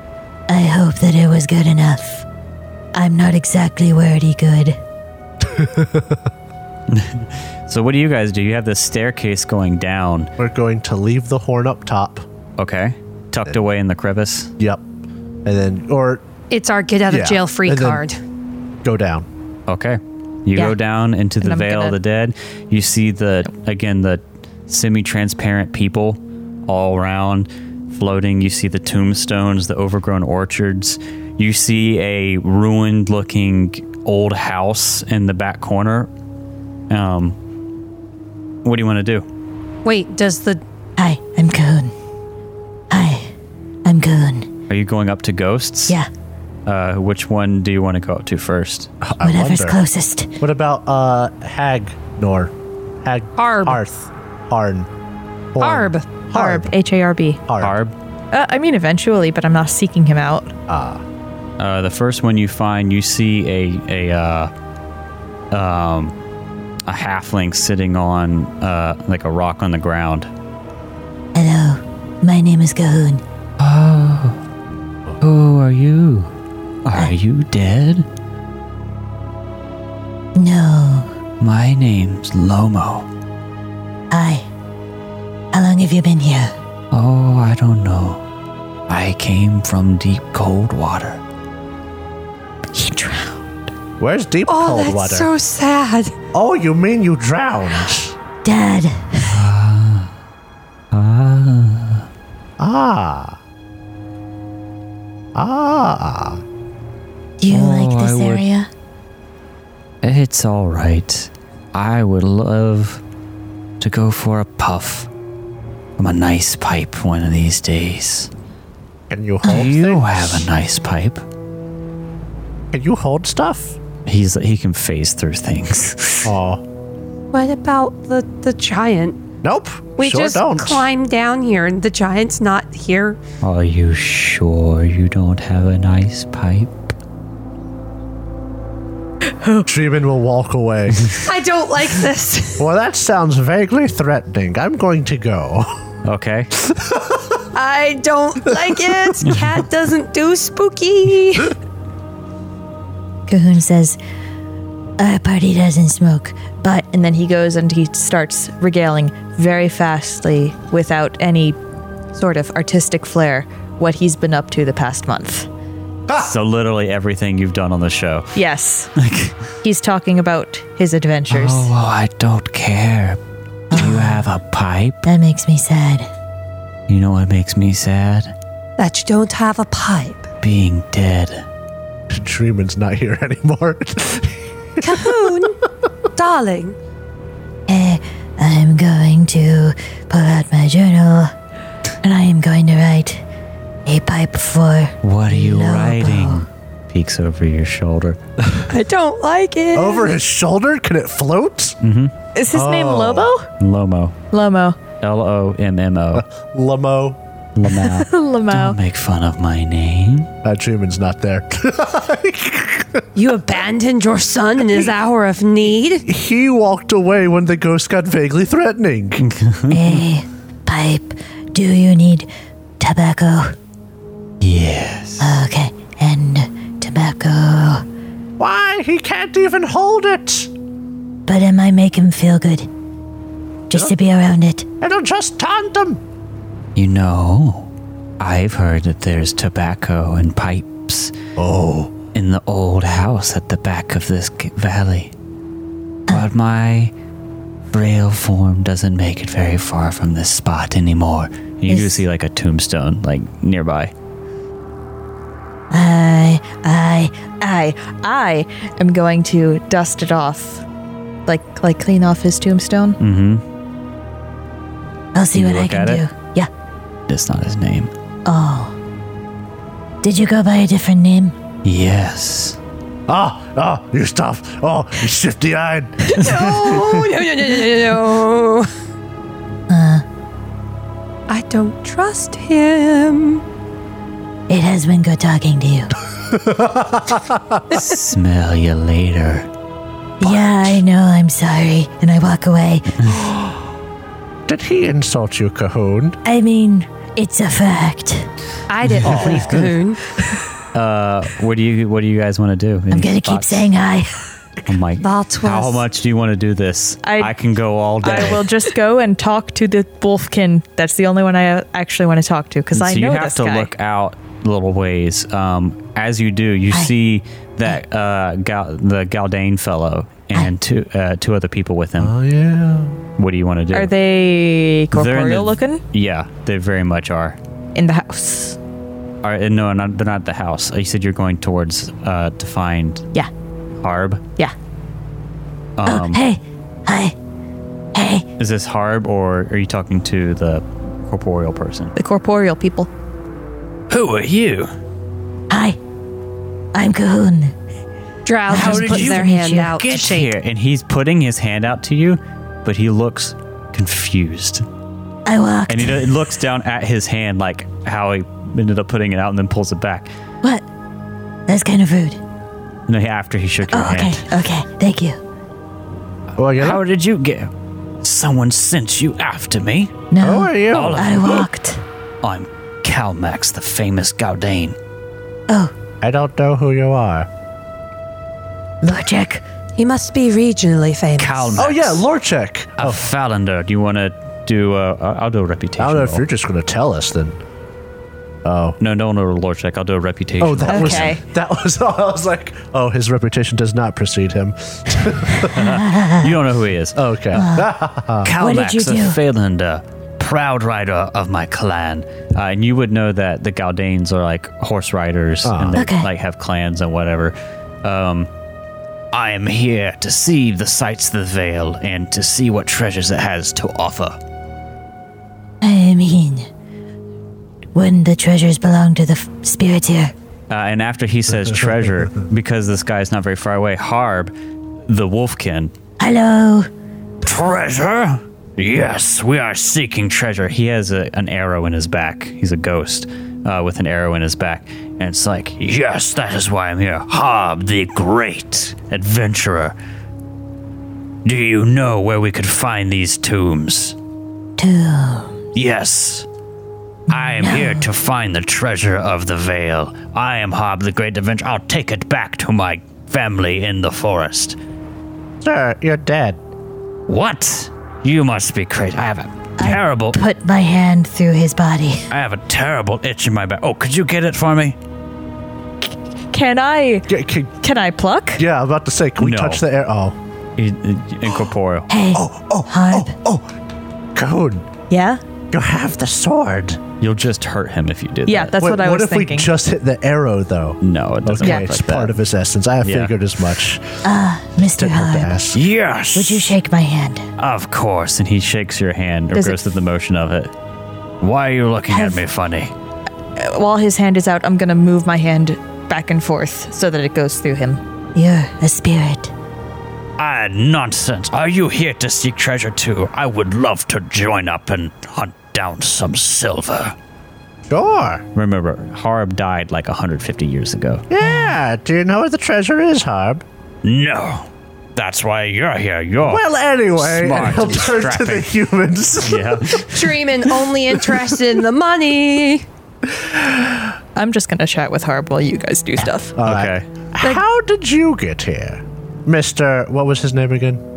I hope that it was good enough. I'm not exactly wordy good. So what do you guys do? You have this staircase going down. We're going to leave the horn up top. Okay, Uh, tucked away in the crevice. Yep. And then, or It's our get out Yeah, of jail free and then- card. go down. Okay. You Yeah. go down into the I'm Veil of gonna- the Dead. You see the, again, the semi transparent people all around floating. You see the tombstones, the overgrown orchards. You see a ruined looking old house in the back corner. Um, what do you want to do? Wait, does the Hi, I'm Coon. Hi, I'm Coon. Are you going up to ghosts? Yeah, Uh, which one do you want to go up to first? I whatever's wonder. closest. What about uh Hag Nor? Hag Arb. Arth Harn. Horn. Arb. Harb. H A R B. Harb. Barb? Uh, I mean, eventually, but I'm not seeking him out. Uh, the first one you find, you see a a uh, um, a halfling sitting on uh, like a rock on the ground. Hello, my name is Cahoon. Oh, Who are you? Are you dead? No, My name's Lomo. I. How long have you been here? Oh, I don't know. I came from deep cold water. He drowned. Where's deep Oh, cold that's water? so sad. oh, you mean you drowned? Dad, ah. Ah. do you Oh, like I this would- area? It's all right. I would love to go for a puff from a nice pipe one of these days. Can you hold You things? have a nice pipe. Can you hold stuff? He's he can phase through things. Oh. What about the, the giant? Nope. We sure just don't. climbed down here and the giant's not here. Are you sure you don't have a nice pipe? Dreamin will walk away. I don't like this. well, that sounds vaguely threatening. I'm going to go. Okay. I don't like it. Cat doesn't do spooky. Cahoon says, Our party doesn't smoke, but And then he goes and he starts regaling very fastly without any sort of artistic flair what he's been up to the past month. so literally everything you've done on the show. Yes. he's talking about his adventures. Oh, I don't care. Do you have a pipe? that makes me sad. You know what makes me sad? that you don't have a pipe. Being dead. Dreamin's not here anymore. Cahoon, darling, Eh, I'm going to pull out my journal and I am going to write a pipe for. What are you Lobo. writing? Peeks over your shoulder. I don't like it. Over his shoulder? Can it float? Is his name Oh. Lobo? Lomo. Lomo. L O M M O. Lamo. Lamo. Don't Lomo. make fun of my name. Uh, Dreamin's not there. You abandoned your son in his hour of need. he walked away when the ghost got vaguely threatening. a pipe. Do you need tobacco? Yes. Okay, and tobacco. Why? He can't even hold it. But it might make him feel good. Just to be around it. It'll just taunt him. You know, I've heard that there's tobacco and pipes. Oh. In the old house at the back of this g- valley. But my frail form doesn't make it very far from this spot anymore. You do Is- see like a tombstone, like nearby. I, I, I I am going to dust it off. Like like clean off his tombstone. I'll see Can Mm-hmm. you what I look can at do. it? Yeah. That's not his name. Oh. Did you go by a different name? Yes. Ah, ah, you stop. Oh, you shifty eyed. No, no, no, no, no, no. I don't trust him. It has been good talking to you. Smell you later. yeah, I know. I'm sorry. And I walk away. Did he insult you, Cahoon? I mean, it's a fact. I didn't leave Cahoon. Uh, What do you What do you guys want to do? I'm gonna keep saying hi. I'm like, That how was- much do you want to do this? I- I, can go all day. I will just go and talk to the wolfkin. That's the only one I actually want to talk to because And I so know you have this to guy. look out little ways. Um, as you do, you Hi. see that uh, Gal- the Galdane fellow and two uh, two other people with him. Oh, yeah. What do you want to do? Are they They're in the- corporeal looking Yeah, they very much are. in the house? Are and no, not, they're not the house. You said you're going towards uh, to find Yeah, Harb. yeah. oh, hey, hi, hey. Um, Is this Harb, or are you talking to the corporeal person? The corporeal people. Who are you? Hi, I'm Cahoon. Drow just did puts you their hand get out to Get shake. here, and he's putting his hand out to you, but he looks confused. I walked. And he do- looks down at his hand, like how he ended up putting it out, and then pulls it back. what? That's kind of rude. No, he- after he shook your Oh, okay, hand. okay. Thank you. Well, you know. did you get? Someone sent you after me. No, How are you? I walked. I'm Calmax, the famous Gaudane. Oh, I don't know who you are. Lorchek. He must be regionally famous. Calmax. Oh, yeah, Lorchek. a Falander. Do you want to do? Uh, I- Oh. I'll do a reputation. I don't know if roll. you're just going to tell us then. No, no, no, Lord check. I'll do a reputation. Oh, that Okay. was that was. I was like, oh, his reputation does not precede him. roll. you don't know who he is. Okay, Uh. Ah, What did you Kalmax do? of Phalanda, proud rider of my clan. Uh, and you would know that the Galdanes are like horse riders and they Okay. like have clans and whatever. Um, I am here to see the sights of the Vale and to see what treasures it has to offer. I mean, wouldn't the treasures belong to the f- spirits here? Uh, and after he says treasure, because this guy's not very far away, Harb, the Wolfkin, Hello. Treasure? Yes, we are seeking treasure. He has a, an arrow in his back. He's a ghost. uh, with an arrow in his back. And it's like, yes, that is why I'm here. Hob the Great Adventurer. Do you know where we could find these tombs? Two. Yes. I am here to find the treasure of the Vale. I am Hob the Great Adventurer. I'll take it back to my family in the forest. Sir, you're dead. What? You must be crazy. I have a terrible. Put my hand through his body. I have a terrible itch in my back. Oh, could you get it for me? Can I? Yeah, can, Can I pluck? yeah, I'm about to say, can we No. touch the air? Oh, E, Incorporeal. Hey, Harb, Cone, Yeah. oh, you have the sword. You'll just hurt him if you did Yeah, that. that's Wait, what I was if thinking. we just hit the arrow, though? No, it doesn't Okay, Yeah. work it's like part that. of his essence. I Yeah. figured as much. Mr. Ah, Didn't have to Harb, ask. Yes. would you shake my hand? Of course. And he shakes your hand or Does it- goes through the motion of it. Why are you looking at me funny? While his hand is out, I'm gonna move my hand back and forth so that it goes through him. You're a spirit. Ah, nonsense. Are you here to seek treasure too? I would love to join up and hunt down some silver. Sure. Remember, Harb died like 150 years ago. Yeah. Do you know where the treasure is, Harb? No. That's why you're here. You're. Well, anyway, Smart and he'll and turn to the humans. yeah. Dreaming only interested in the money. I'm just gonna chat with Harb while you guys do stuff. okay. How did you get here, Mister? What was his name again?